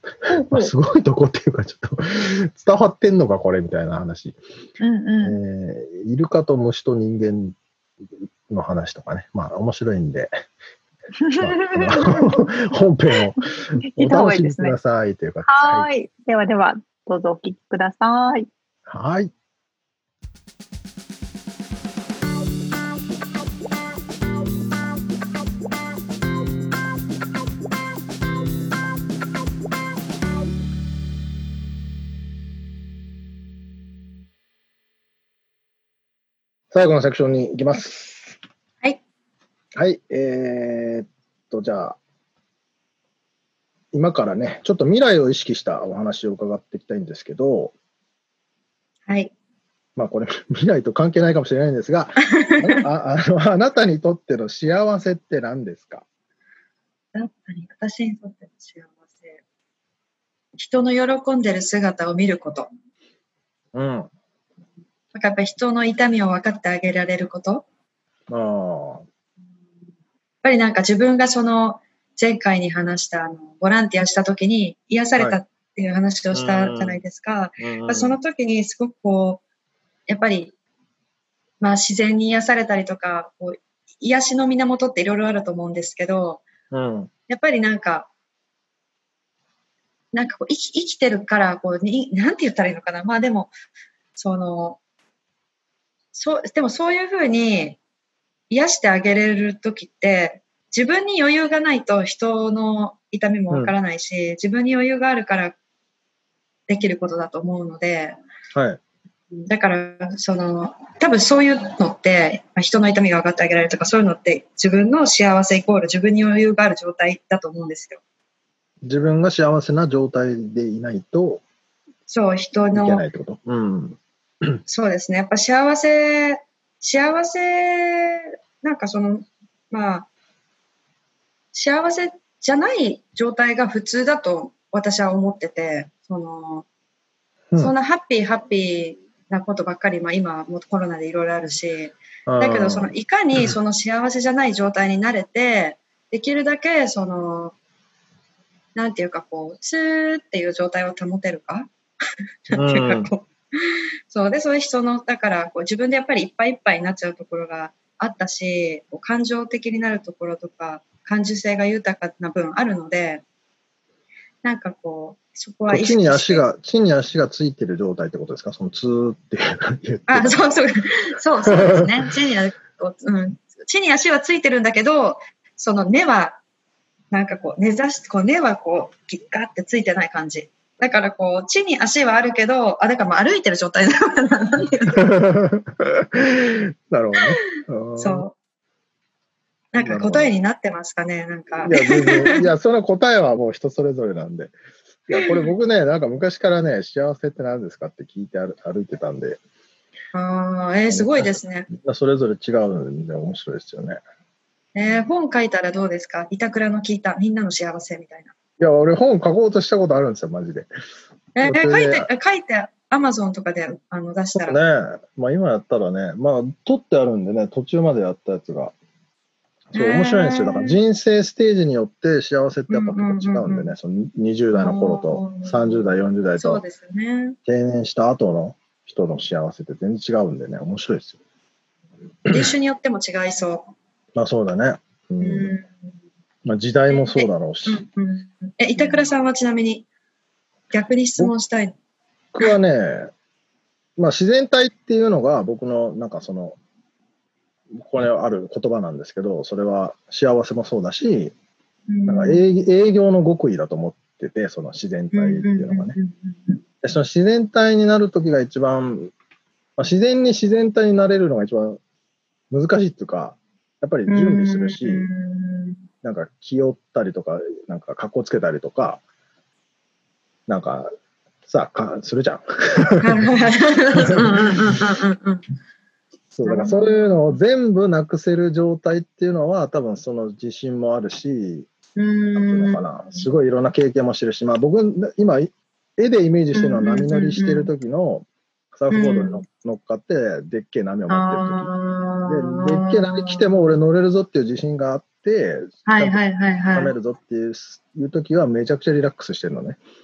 まあすごいとこっていうか、ちょっと 伝わってんのか、これみたいな話。うんえうーイルカと虫と人間の話とかね、まあ面白い んで、まああの本編ん。 を聞おいた方が楽いいしでみすくねだ。さいというか、はーい。ではでは、どうぞお聞きください。はい。最後のセクションに行きます。はい。はい、えーっと、じゃあ、今からね、ちょっと未来を意識したお話を伺っていきたいんですけど、はい。まあこれ 未来と関係ないかもしれないんですが、ああ あのあなたにとっての幸せって何ですかやっぱり私にとっての幸せ。人の喜んでる姿を見ること。うん。あなんかやっぱり人の痛みを分かってあげられること。やっあ。ぱりなんか自分がその前回に話したあのボランティアした時に癒されたっていう話をしたじゃないですか。まあその時にすごくこう、やっぱり、まあ自然に癒されたりとか、こう癒しの源っていろいろあると思うんですけど、うん。やっぱりなんか、なんかこう生き生きてるからこうに、なんて言ったらいいのかな。まあでも、その、そう、でもそういうふうに癒してあげれる時って、自分に余裕がないと人の痛みもわからないし、自分に余裕があるからできることだと思うので、はい。だから、その、多分そういうのって、まあ人の痛みが分かってあげられるとか、そういうのって、自分の幸せイコール自分に余裕がある状態だと思うんですよ。自分が幸せな状態でいないとそう、人いけなの、いってこと。うん。そうですね。やっぱ幸せ、幸せ、なんかその、まあ、幸せじゃない状態が普通だと私は思ってて、その、うんそんなハッピーハッピーなことばっかり、まあ今、もうコロナでいろいろあるし、だけど、その、いかにその幸せじゃない状態になれて、できるだけ、その、なんていうか、こう、ツーっていう状態を保てるか、うん、っていうかこう そうで、そういう人の、だから、こう、自分でやっぱりいっぱいいっぱいになっちゃうところがあったし、こう感情的になるところとか、感受性が豊かな分あるので、なんかこう、そこは意識地に足して。が、地に足がついてる状態ってことですかそのツーっていう感じで あ、そうそう、そうそうですね。地に足を、うん、地に足はついてるんだけど、その根は、なんかこう、根ざし、こう根はこう、ギッガってついてない感じ。だからこう、地に足はあるけど、あ、だからまあ歩いてる状態だからな、なんていうのなるほどね。んそう。なんか答えになってますかね、なんかい。や、全然。いや、その答えはもう人それぞれなんで。いや、これ僕ね、なんか昔からね、幸せって何ですかって聞いて歩歩いてたんで、ああ、えー、すごいですね。みんなそれぞれ違うんで面白いですよね。えー、本書いたらどうですか板倉の聞いた、みんなの幸せみたいな。いや、俺本書こうとしたことあるんですよ、マジで。えー、そ書れいでて、書いて、アマゾンとかであの出しそたうらね。。まあ今やったらね、まあ取ってあるんでね、途中までやったやつが。そう、へー面白いんですよ。だから人生ステージによって幸せってやっぱ結構違うんでうんうんうんうね、その20代の頃と30代、40代そとうですね。定年した後の人の幸せって全然違うんでね、面白いですよ。人種によっても違いそまあそうだね。うう。うんん。まあ、時代もそうだろうし、うんうんえ、板倉さんはちなみに逆に質問したい。僕はね、まあ、自然体っていうのが僕のなんかその、これある言葉なんですけど、それは幸せもそうだし、うんなんか営営業の極意だと思ってて、その自然体っていうのがね。うんうんうんうんでその自然体になる時が一番、まあ、自然に自然体になれるのが一番難しいっていうか、やっぱり準備するし、うんなんか気負ったりとか、なんか格好つけたりとか、なんかさ、かするじゃん。わかるうんうんうんうんうんそうだからうんそういうのを全部なくせる状態っていうのは多分その自信もあるし、なんていうのかな、すごいいろんな経験もしてるし、まあ僕、今、絵でイメージしてるのは波乗りしてる時のサーフボードに乗乗っかって、でっけえ波を持ってる時。で、でっけえ波来ても。も俺乗れるぞっていう自信があって、はいはいはいは掴い。めるぞっていういう時はめちゃくちゃリラックスしてるのね。